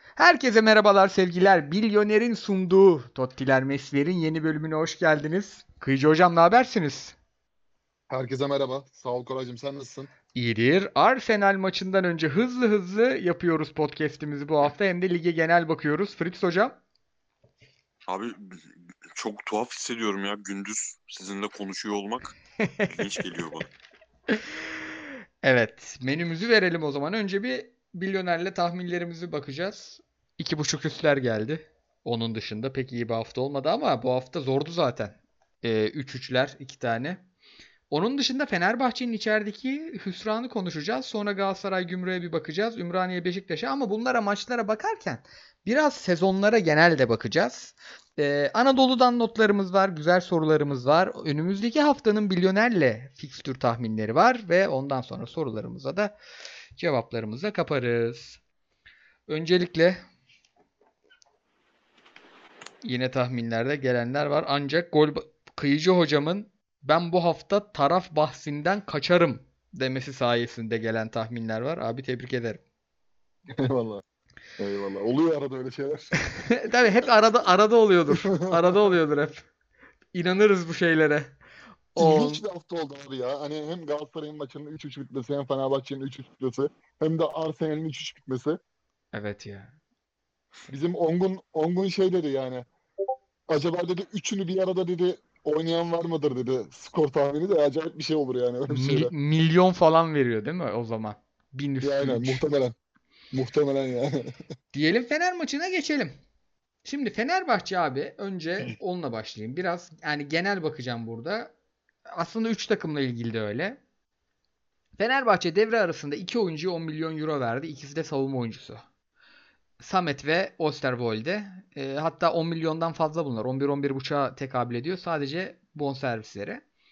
Herkese merhabalar sevgiler. Bilyoner'in sunduğu Tottiler Mesver'in yeni bölümüne hoş geldiniz. Kıyıcı hocam ne habersiniz? Herkese merhaba. Sağ ol Koraycığım. Sen nasılsın? İyidir. Arsenal maçından önce hızlı hızlı yapıyoruz podcast'imizi bu hafta. Hem de lige genel bakıyoruz. Fritz hocam. Abi çok tuhaf hissediyorum ya gündüz sizinle konuşuyor olmak ilginç geliyor bana. Evet, menümüzü verelim o zaman. Önce bir Bilyoner'le tahminlerimizi bakacağız. İki buçuk üstler geldi. Onun dışında pek iyi bir hafta olmadı ama bu hafta zordu zaten. Ee, üç üçler iki tane. Onun dışında Fenerbahçe'nin içerideki hüsranı konuşacağız. Sonra Galatasaray Gümrük'e bir bakacağız. Ümraniye Beşiktaş'a ama bunlara maçlara bakarken biraz sezonlara genel de bakacağız. Ee, Anadolu'dan notlarımız var, güzel sorularımız var. Önümüzdeki haftanın Bilyoner'le fikstür tahminleri var ve ondan sonra sorularımıza da cevaplarımıza kaparız. Öncelikle yine tahminlerde gelenler var. Ancak gol kıyıcı hocamın ben bu hafta taraf bahsinden kaçarım demesi sayesinde gelen tahminler var. Abi tebrik ederim. Eyvallah. Eyvallah. Oluyor arada öyle şeyler. Tabii hep arada arada oluyordur. Arada oluyordur hep. İnanırız bu şeylere. İlginç bir hafta oldu abi ya. Hani hem Galatasaray'ın maçının 3-3 bitmesi hem Fenerbahçe'nin 3-3 bitmesi hem de Arsenal'in 3-3 bitmesi. evet ya. Bizim Ongun Ongun şey dedi yani. Acaba dedi üçünü bir arada dedi oynayan var mıdır dedi. Skor tahmini de acayip bir şey olur yani öyle bir şeyler. milyon falan veriyor değil mi o zaman? Bin üstü Yani üç. muhtemelen. Muhtemelen yani. Diyelim Fener maçına geçelim. Şimdi Fenerbahçe abi önce onunla başlayayım. Biraz yani genel bakacağım burada. Aslında 3 takımla ilgili de öyle. Fenerbahçe devre arasında 2 oyuncuya 10 milyon euro verdi. İkisi de savunma oyuncusu. Samet ve Osterwolde. E, hatta 10 milyondan fazla bunlar. 11-11,5'a tekabül ediyor. Sadece bonservisleri.